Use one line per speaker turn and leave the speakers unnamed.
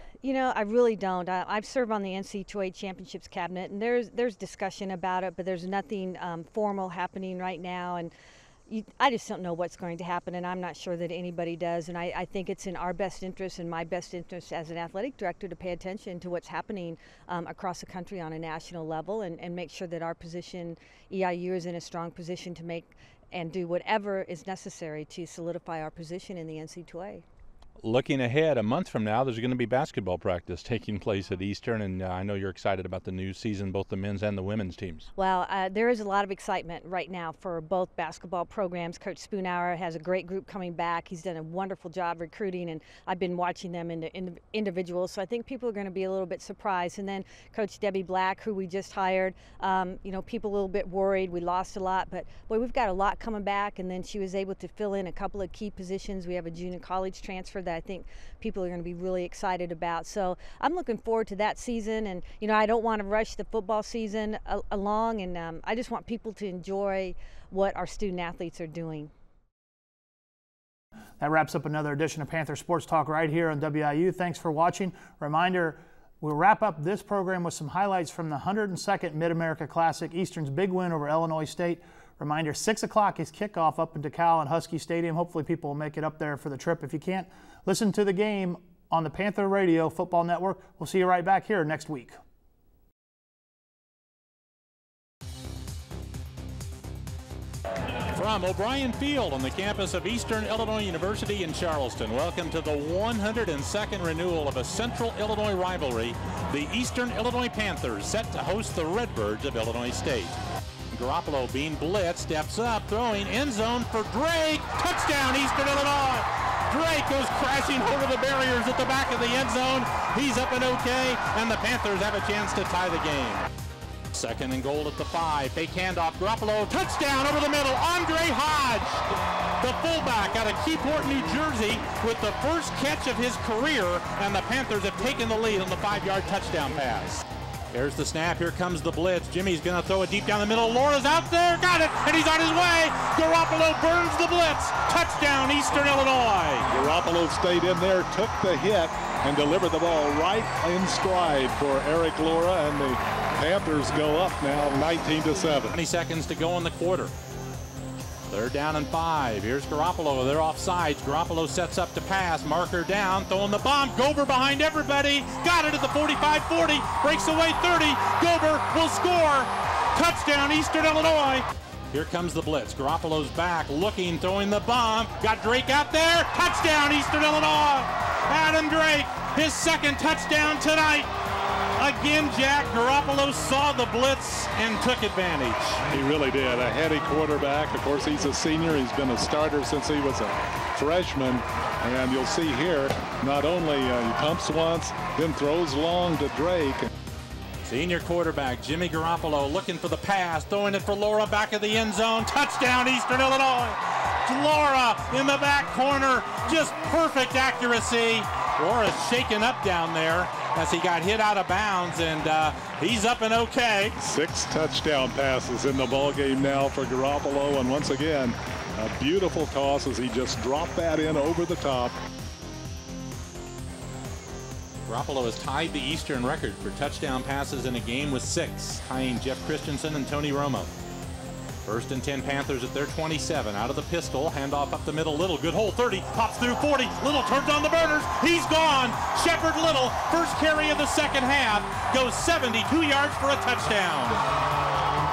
You know, I really don't. I, have served on the NC2A championships cabinet, and there's there's discussion about it, but there's nothing um, formal happening right now. And you, I just don't know what's going to happen, and I'm not sure that anybody does. And I, I, think it's in our best interest and my best interest as an athletic director to pay attention to what's happening um, across the country on a national level and, and make sure that our position, EIU, is in a strong position to make and do whatever is necessary to solidify our position in the NC2A
looking ahead, a month from now, there's going to be basketball practice taking place at Eastern, and uh, I know you're excited about the new season, both the men's and the women's teams.
Well, uh, there is a lot of excitement right now for both basketball programs. Coach Spoonhour has a great group coming back. He's done a wonderful job recruiting, and I've been watching them in, in the individuals, so I think people are going to be a little bit surprised. And then Coach Debbie Black, who we just hired, um, you know, people a little bit worried. We lost a lot, but boy, we've got a lot coming back, and then she was able to fill in a couple of key positions. We have a junior college transfer that I think people are going to be really excited about. So I'm looking forward to that season. And, you know, I don't want to rush the football season along. And um, I just want people to enjoy what our student athletes are doing.
That wraps up another edition of Panther Sports Talk right here on WIU. Thanks for watching. Reminder, we'll wrap up this program with some highlights from the 102nd Mid-America Classic, Eastern's big win over Illinois State. Reminder, 6 o'clock is kickoff up in DeKalb and Husky Stadium. Hopefully people will make it up there for the trip. If you can't, listen to the game on the Panther Radio Football Network. We'll see you right back here next week.
From O'Brien Field on the campus of Eastern Illinois University in Charleston, welcome to the 102nd renewal of a Central Illinois rivalry. The Eastern Illinois Panthers set to host the Redbirds of Illinois State. Garoppolo being blitzed, steps up, throwing end zone for Drake. Touchdown, Eastern Illinois. Drake goes crashing over the barriers at the back of the end zone. He's up and okay, and the Panthers have a chance to tie the game. Second and goal at the five. Fake handoff. Garoppolo. Touchdown over the middle. Andre Hodge, the fullback out of Keyport, New Jersey, with the first catch of his career, and the Panthers have taken the lead on the five-yard touchdown pass. There's the snap. Here comes the blitz. Jimmy's going to throw it deep down the middle. Lora's out there. Got it. And he's on his way. Garoppolo burns the blitz. Touchdown, Eastern Illinois.
Garoppolo stayed in there, took the hit, and delivered the ball right in stride for Erik Lora. And the Panthers go up now 19 to 7.
20 seconds to go in the quarter. They're down and five. Here's Garoppolo. They're off sides. Garoppolo sets up to pass. Marker down. Throwing the bomb. Gober behind everybody. Got it at the 45-40. Breaks away 30. Gober will score. Touchdown Eastern Illinois. Here comes the blitz. Garoppolo's back, looking, throwing the bomb. Got Drake out there. Touchdown Eastern Illinois. Adam Drake, his second touchdown tonight. Again, Jack Garoppolo saw the blitz and took advantage.
He really did. A heady quarterback. Of course, he's a senior. He's been a starter since he was a freshman. And you'll see here, not only uh, he pumps once, then throws long to Drake.
Senior quarterback Jimmy Garoppolo looking for the pass, throwing it for Lora back of the end zone. Touchdown, Eastern Illinois. Lora in the back corner, just perfect accuracy. Lora's shaken up down there as he got hit out of bounds, and uh, he's up and okay.
Six touchdown passes in the ball game now for Garoppolo, and once again, a beautiful toss as he just dropped that in over the top.
Garoppolo has tied the Eastern record for touchdown passes in a game with six, tying Jeff Christensen and Tony Romo. First and 10 Panthers at their 27. Out of the pistol. Handoff up the middle. Little good hole. 30. Pops through 40. Little turns on the burners. He's gone. Shepard Little, first carry of the second half, goes 72 yards for a touchdown.